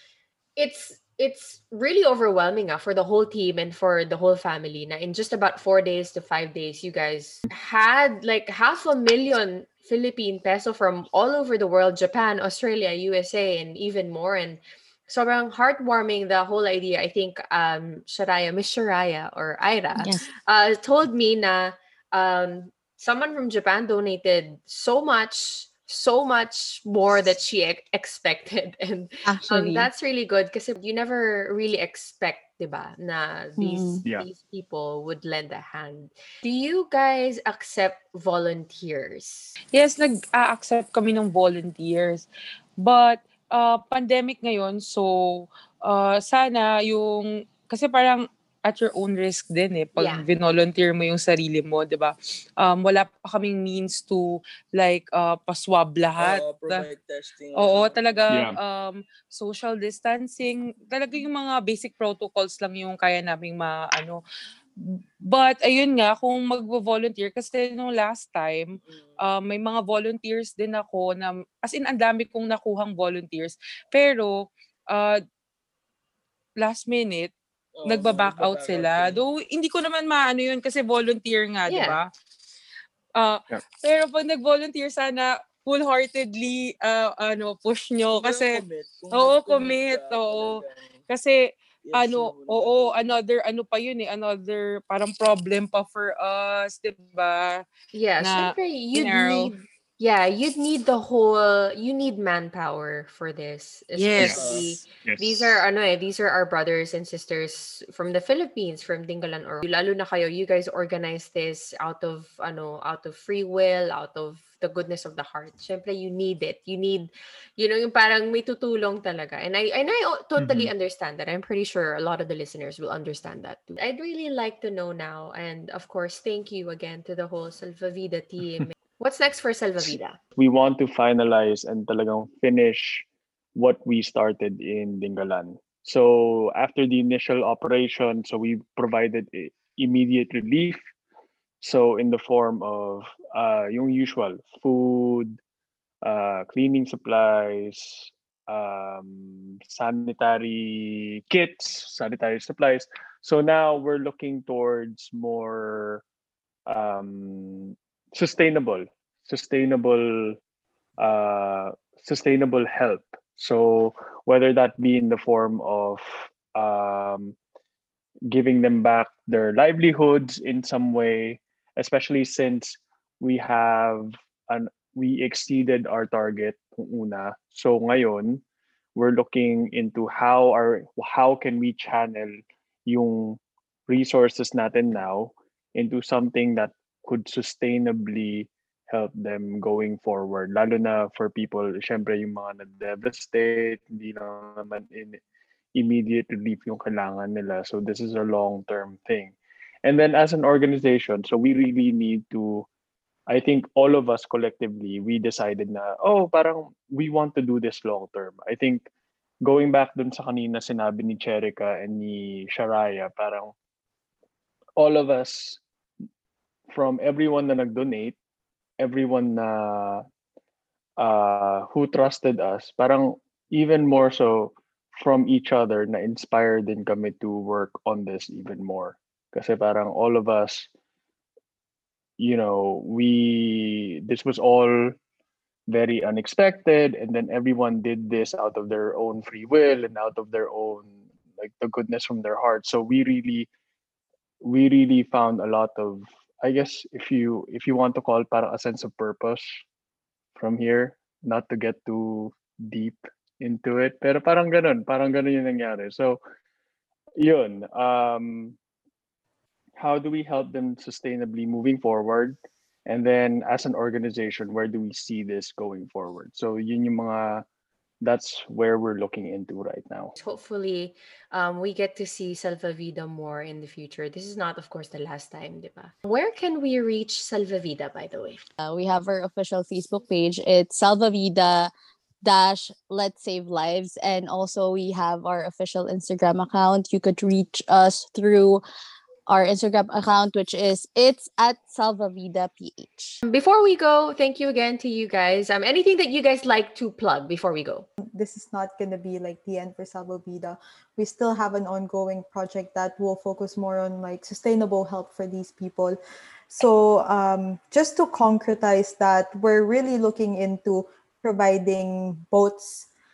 it's it's really overwhelming ah, for the whole team and for the whole family. Na in just about four days to five days, you guys had like half a million Philippine peso from all over the world, Japan, Australia, USA, and even more. And sobrang heartwarming the whole idea. I think um Sharaya, Miss Sharaya or Ira, Yes. uh, told me na um, someone from Japan donated so much, so much more that she ex- expected, and um, that's really good because you never really expect, diba, na these Mm. Yeah. these people would lend a hand. Do you guys accept volunteers? Yes, nag-accept kami ng volunteers. But uh, pandemic ngayon, so uh, sana yung kasi parang at your own risk din eh pag Yeah. volunteer mo yung sarili mo, 'di ba? Um wala pa kaming means to like uh, paswab lahat. Uh, provide testing. Oo, ano. talaga um social distancing, talaga yung mga basic protocols lang yung kaya naming maano. But ayun nga kung magvo-volunteer kasi nung last time uh, may mga volunteers din ako na as in ang dami kong nakuhang volunteers pero uh, last minute Oo, nagba-back out sila. Though hindi ko naman maano yun kasi volunteer nga, 'di Yeah. ba? Ah, Yeah. pero pag nag-volunteer sana full-heartedly uh, ano push nyo kasi Oo, commit, oo. kasi yes, ano, yun. oo, another ano pa yun eh, another parang problem pa for us, 'di ba? Yeah, Na syempre, you'd narrow. need yeah, you'd need the whole you need manpower for this. Yes. Especially Yes. These are ano eh, these are our brothers and sisters from the Philippines, from Dingalan or lalo na kayo, you guys organize this out of ano, out of free will, out of the goodness of the heart. Syempre you need it. You need you know, yung parang may tutulong talaga. And I and I totally understand that. I'm pretty sure a lot of the listeners will understand that too. I'd really like to know now and of course, thank you again to the whole Salvavida team. What's next for Salvavida? we want to finalize and talagang finish what we started in Dingalan. So after the initial operation, so we provided immediate relief. So in the form of uh, yung usual food, uh, cleaning supplies, um, sanitary kits, sanitary supplies. So now we're looking towards more um, sustainable, sustainable, uh, sustainable help. So whether that be in the form of um, giving them back their livelihoods in some way, especially since we have an we exceeded our target una. So ngayon, we're looking into how our how can we channel yung resources natin now into something that could sustainably help them going forward. Lalo na for people, syempre yung mga na-devastate, hindi lang naman in immediate relief yung kailangan nila. So this is a long-term thing. And then as an organization, so we really need to, I think all of us collectively, we decided na, oh, parang we want to do this long-term. I think going back dun sa kanina sinabi ni Cherica and ni Sharaya, parang all of us, from everyone na nag-donate, everyone na uh, who trusted us, parang even more so from each other na inspired din kami to work on this even more. Kasi parang all of us, you know, we, this was all very unexpected and then everyone did this out of their own free will and out of their own like the goodness from their heart so we really we really found a lot of i guess if you if you want to call para a sense of purpose from here not to get too deep into it pero parang ganun parang ganun yung nangyari. So yun um how do we help them sustainably moving forward? And then as an organization where do we see this going forward? So yun yung mga that's where we're looking into right now Hopefully, um, we get to see Salvavida more in the future. This is not, of course, the last time, di ba? Where can we reach Salvavida, by the way? Uh, we have our official Facebook page. It's Salvavida dash Let's Save Lives. And also we have our official Instagram account. You could reach us through our Instagram account, which is it's at Salvavida PH. Before we go, thank you again to you guys. Um, anything that you guys like to plug before we go? this is not going to be like the end for Salvo Vida. We still have an ongoing project that will focus more on like sustainable help for these people. So um, just to concretize that, we're really looking into providing boats